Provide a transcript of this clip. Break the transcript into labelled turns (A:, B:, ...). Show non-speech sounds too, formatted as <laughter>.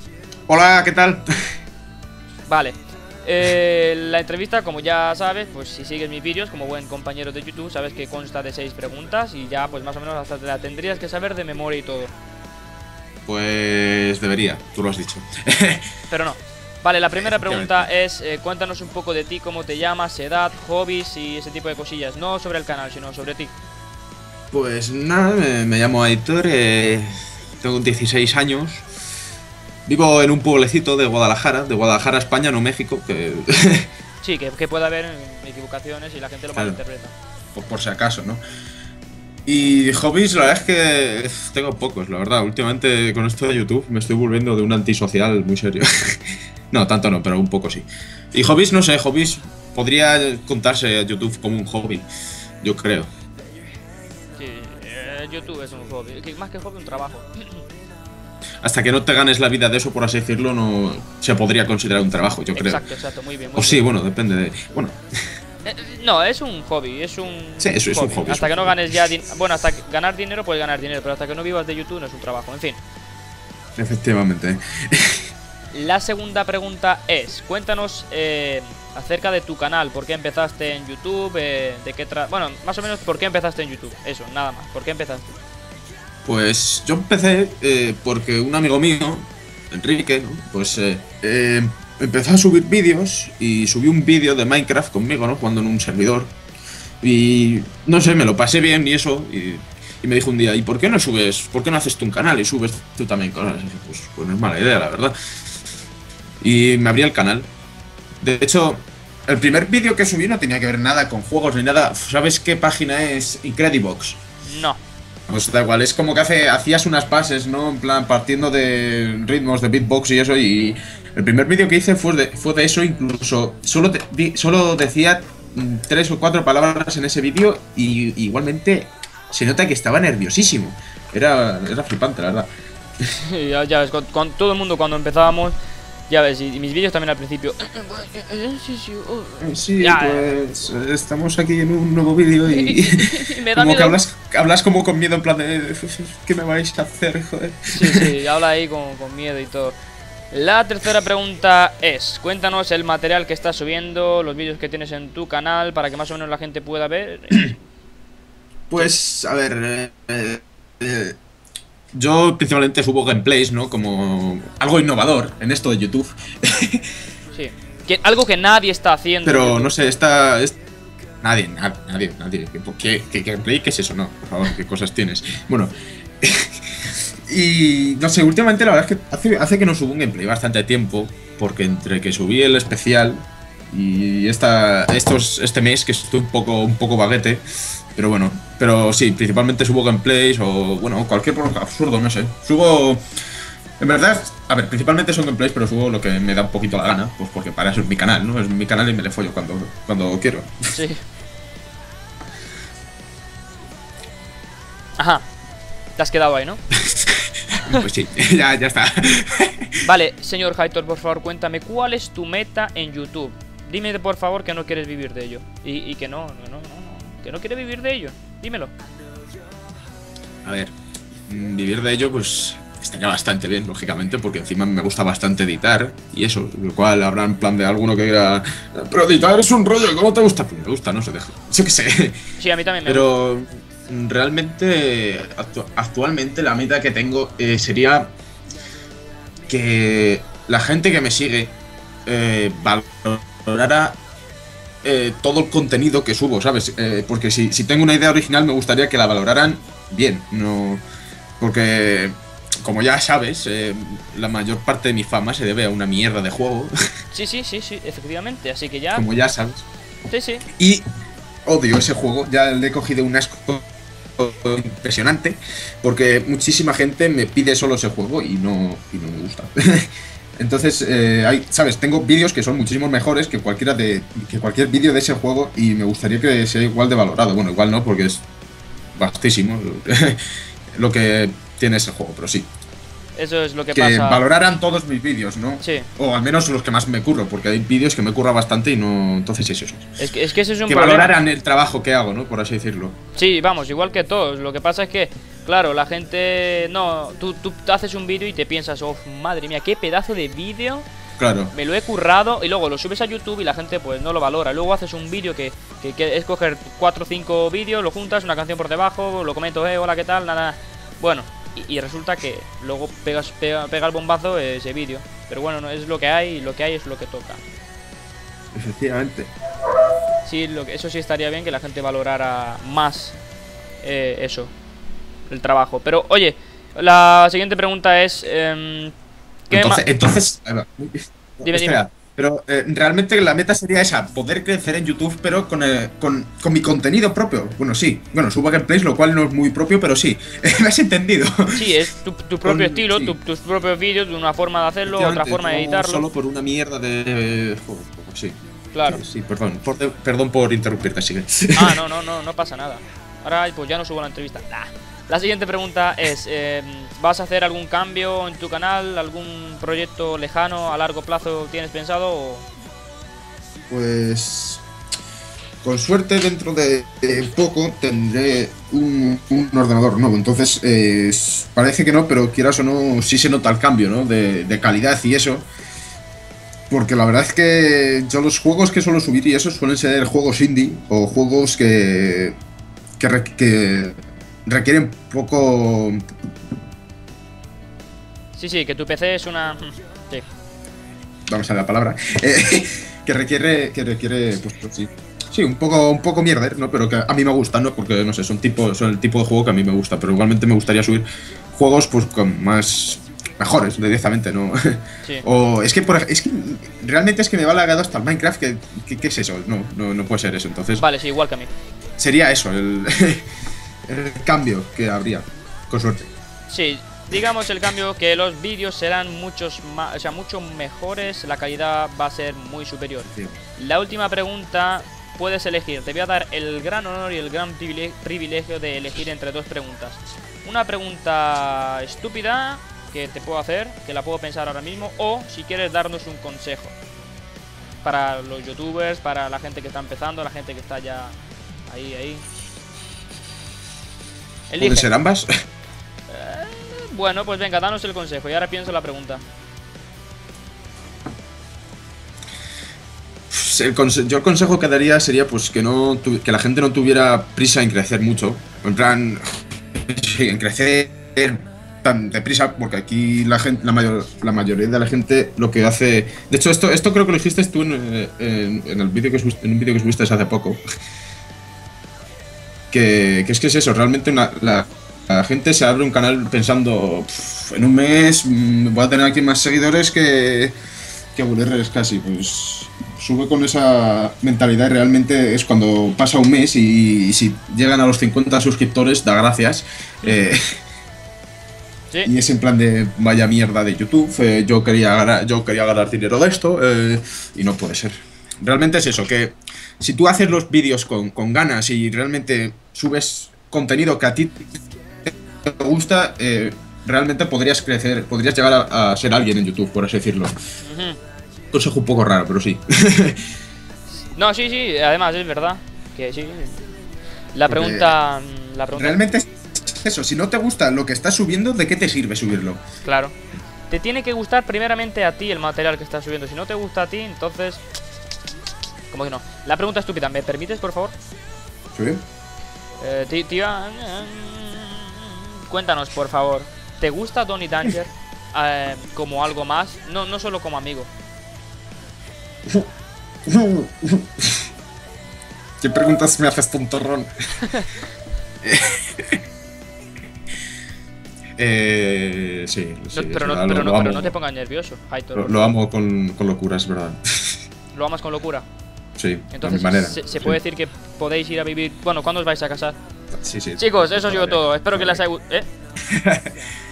A: Hola, ¿qué tal?
B: Vale. Eh, la entrevista, como ya sabes, pues si sigues mis vídeos como buen compañero de YouTube, sabes que consta de 6 preguntas y ya pues más o menos hasta te la tendrías que saber de memoria y todo.
A: Pues debería, tú lo has dicho. <laughs>
B: Pero no. Vale, la primera pregunta es, eh, cuéntanos un poco de ti, cómo te llamas, edad, hobbies y ese tipo de cosillas. No sobre el canal, sino sobre ti.
A: Pues nada, me, llamo Aitor, eh, tengo 16 años. Vivo en un pueblecito de Guadalajara, de Guadalajara, España, no México. Que... <laughs>
B: sí, que, puede haber equivocaciones y la gente lo malinterpreta.
A: Pues por si acaso, ¿no? Y hobbies, la verdad es que tengo pocos, la verdad. Últimamente con esto de YouTube me estoy volviendo de un antisocial muy serio. <laughs> No, tanto no, pero un poco sí. Y hobbies, no sé, hobbies podría contarse a YouTube como un hobby, yo creo.
B: Sí, eh, YouTube es un hobby, más que hobby, un trabajo. <clears throat>
A: Hasta que no te ganes la vida de eso, por así decirlo, no se podría considerar un trabajo, yo creo.
B: Exacto, exacto, muy bien.
A: o sí, bueno, depende de. Bueno.
B: Eh, no, es un hobby, es un.
A: Sí, eso es un hobby.
B: Hasta que no ganes ya. Bueno, hasta ganar dinero puedes ganar dinero, pero hasta que no vivas de YouTube no es un trabajo, en fin.
A: Efectivamente.
B: La segunda pregunta es, cuéntanos eh, acerca de tu canal, por qué empezaste en YouTube, eh, de qué tra bueno, más o menos por qué empezaste en YouTube, eso, nada más, por qué empezaste.
A: Pues yo empecé eh, porque un amigo mío, Enrique, pues empezó a subir vídeos y subí un vídeo de Minecraft conmigo, ¿no? Jugando en un servidor. Y no sé, me lo pasé bien y eso. Y, me dijo un día, ¿y por qué no subes, por qué no haces tú un canal y subes tú también cosas? Pues, pues no es mala idea, la verdad y me abría el canal. De hecho, el primer vídeo que subí no tenía que ver nada con juegos ni nada. ¿Sabes qué página es Incredibox?
B: No.
A: Pues da igual, es como que hace, hacías unas pases, ¿no? En plan, partiendo de ritmos de beatbox y eso. Y el primer vídeo que hice fue de, fue de eso, incluso solo, solo decía tres o cuatro palabras en ese vídeo y igualmente se nota que estaba nerviosísimo. Era, era flipante, la verdad. <laughs>
B: ya, ya ves, con todo el mundo cuando empezábamos ya ves, y, mis vídeos también al principio. <coughs>
A: Sí, pues estamos aquí en un nuevo vídeo y. <laughs> <laughs> me da como miedo. que hablas, hablas como con miedo, en plan de. <laughs> ¿Qué me vais a hacer, joder?
B: Sí, sí, habla ahí con, miedo y todo. La tercera pregunta es: cuéntanos el material que estás subiendo, los vídeos que tienes en tu canal, para que más o menos la gente pueda ver. <coughs>
A: Pues, a ver. Eh, eh, yo principalmente subo gameplays, ¿no? Como algo innovador en esto de YouTube.
B: sí. algo que nadie está haciendo.
A: Pero no sé, esta. Es, nadie, nadie, nadie. ¿Qué, ¿Qué, gameplay? ¿Qué es eso? No, por favor, ¿qué cosas tienes? Bueno. <laughs> y no sé, últimamente la verdad es que hace, hace que no subo un gameplay bastante tiempo. Porque entre que subí el especial y esta, estos, este mes que estoy un poco, un poco baguete pero bueno, pero sí, principalmente subo gameplays o, bueno, cualquier absurdo, no sé. Subo... En verdad, a ver, principalmente son gameplays, pero subo lo que me da un poquito la gana, pues porque para eso es mi canal, ¿no? Es mi canal y me le follo cuando, cuando quiero.
B: Sí. Ajá. Te has quedado ahí, ¿no? <laughs>
A: pues sí, <laughs> ya, ya está. <laughs>
B: vale, señor Haitor, por favor, cuéntame, ¿cuál es tu meta en YouTube? Dime, por favor, que no quieres vivir de ello. Y, y que no, no, no que no quiere vivir de ello. Dímelo.
A: A ver, mm, vivir de ello, pues estaría bastante bien, lógicamente, porque encima me gusta bastante editar y eso, lo cual habrá en plan de alguno que diga, pero editar es un rollo, ¿cómo te gusta? Pues me gusta, no se deja. Yo qué sé. <laughs>
B: Sí, a mí también
A: me Pero realmente, actualmente la meta que tengo eh, sería que la gente que me sigue eh, valorara eh, todo el contenido que subo, ¿sabes? Eh, porque si, tengo una idea original me gustaría que la valoraran bien, no... Porque, como ya sabes, eh, la mayor parte de mi fama se debe a una mierda de juego. <laughs>
B: Sí, sí, sí, sí, efectivamente, así que ya...
A: Como ya sabes.
B: Sí, sí.
A: Y odio ese juego, ya le he cogido un asco impresionante, porque muchísima gente me pide solo ese juego y no, y no me gusta. <laughs> Entonces, eh, hay, ¿sabes? Tengo vídeos que son muchísimo mejores que cualquiera de que cualquier vídeo de ese juego y me gustaría que sea igual de valorado. Bueno, igual no, porque es vastísimo <laughs> lo que tiene ese juego, pero sí.
B: Eso es lo que,
A: que
B: pasa.
A: valoraran todos mis vídeos, ¿no?
B: Sí.
A: O al menos los que más me curro, porque hay vídeos que me curra bastante y no. Entonces es eso.
B: Es que, es que ese es un
A: Que
B: problema.
A: valoraran el trabajo que hago, ¿no? Por así decirlo.
B: Sí, vamos, igual que todos. Lo que pasa es que, claro, la gente. No, tú, tú haces un vídeo y te piensas, oh, madre mía, qué pedazo de vídeo.
A: Claro.
B: Me lo he currado y luego lo subes a YouTube y la gente pues no lo valora. Luego haces un vídeo que, que, que es coger 4 o 5 vídeos, lo juntas, una canción por debajo, lo comento, eh, hola, ¿qué tal? Nada. Bueno, y, y resulta que luego pegas, pega, pega el bombazo ese vídeo. Pero bueno, no, es lo que hay y lo que hay es lo que toca.
A: Efectivamente.
B: Sí, lo que, eso sí estaría bien que la gente valorara más eh, eso, el trabajo. Pero oye, la siguiente pregunta es... em, ¿qué
A: Entonces, entonces.
B: Dime,
A: Espera, Pero eh, realmente la meta sería esa, poder crecer en YouTube, pero con, eh, con, con mi contenido propio. Bueno, sí. Bueno, subo gameplays, lo cual no es muy propio, pero sí. <laughs> Me has entendido.
B: Sí, es tu, tu propio
A: Con-
B: estilo,
A: sí.
B: tu- tus propios vídeos, una forma de hacerlo, otra forma de editarlo.
A: Solo por una mierda de. Joder, sí.
B: Claro.
A: Sí, perdón. por- perdón por interrumpirte, sigue.
B: Ah, <laughs> no, no, no, no pasa nada. Ahora pues ya no subo la entrevista. Nah. La siguiente pregunta es, em, ¿vas a hacer algún cambio en tu canal? ¿Algún proyecto lejano a largo plazo tienes pensado?
A: Pues. Con suerte, dentro de, poco tendré un, ordenador nuevo. Entonces, eh, parece que no, pero quieras o no, sí se nota el cambio, ¿no? De, de calidad y eso. Porque la verdad es que yo los juegos que suelo subir y eso suelen ser juegos indie o juegos que. que, que requieren poco.
B: Sí, sí, que tu PC es una... <laughs> Sí.
A: vamos a la palabra, <laughs> eh, que requiere, que requiere, pues, pues sí, sí, un poco, un poco mierder, ¿no? Pero que a mí me gusta, ¿no? Porque, no sé, son, tipo, son el tipo de juego que a mí me gusta, pero igualmente me gustaría subir juegos, pues, con más mejores, directamente, ¿no? <laughs>
B: Sí.
A: o es que, por, es que realmente es que me va lagado hasta el Minecraft, que, que- ¿qué es eso? No, no, no puede ser eso, entonces
B: Vale, sí, igual que a mí.
A: sería eso, el, el cambio que habría, con suerte.
B: Sí, digamos el cambio que los vídeos serán muchos más, o sea, mucho mejores, la calidad va a ser muy superior.
A: Sí.
B: La última pregunta puedes elegir. Te voy a dar el gran honor y el gran privile- privilegio de elegir entre dos preguntas. Una pregunta estúpida que te puedo hacer, que la puedo pensar ahora mismo, o si quieres darnos un consejo para los youtubers, para la gente que está empezando, la gente que está ya ahí, ahí.
A: ¿Puede
B: Elige.
A: ser ambas?
B: Bueno, pues venga, danos el consejo y ahora pienso la pregunta.
A: Pues, el yo el consejo que daría sería pues que no que la gente no tuviera prisa en crecer mucho. En plan, <laughs> en crecer tan deprisa, porque aquí la gente, la, mayor, la mayoría de la gente lo que hace. De hecho, esto, esto creo que lo dijiste tú en, eh, en- en el vídeo que subiste- en un vídeo que subiste hace poco. Que, que es que es eso, realmente una- la, la gente se abre un canal pensando "Pff, en un mes mm, voy a tener aquí más seguidores que, que Aguirre casi, pues sube con esa mentalidad y realmente es cuando pasa un mes y, si llegan a los 50 suscriptores, da gracias. eh,
B: Sí,
A: y es en plan de vaya mierda de YouTube, eh, yo, quería ganar, yo quería ganar dinero de esto eh, y no puede ser. Realmente es eso, que si tú haces los vídeos con, con ganas y realmente subes contenido que a ti te gusta, eh, realmente podrías crecer, podrías llegar a, a ser alguien en YouTube, por así decirlo.
B: ujú.
A: Consejo un poco raro, pero sí. <laughs>
B: No, sí, sí, además es verdad. Que sí. La pregunta. mm, La pregunta.
A: Realmente es eso, si no te gusta lo que estás subiendo, ¿de qué te sirve subirlo?
B: Claro. Te tiene que gustar primeramente a ti el material que estás subiendo. Si no te gusta a ti, entonces. ¿Cómo que no? La pregunta estúpida, ¿me permites, por favor?
A: ¿Sí?
B: Eh, tía, Cuéntanos, por favor. ¿Te gusta Donny Danger <laughs> eh, como algo más? No, no solo como amigo. <laughs>
A: ¿Qué preguntas me haces, tontorrón? <laughs> eh, sí, sí,
B: No,
A: es
B: pero, no,
A: verdad,
B: pero,
A: lo,
B: no,
A: lo
B: pero no te pongas nervioso,
A: lo amo con, con locura, es verdad.
B: Lo amas con locura.
A: Sí,
B: Entonces,
A: a mi manera.
B: se, se
A: sí.
B: puede decir que podéis ir a vivir. Bueno, ¿cuándo os vais a casar?
A: Sí, sí.
B: Chicos, eso ha sido todo. Espero que les haya gustado. ¿Eh? <laughs>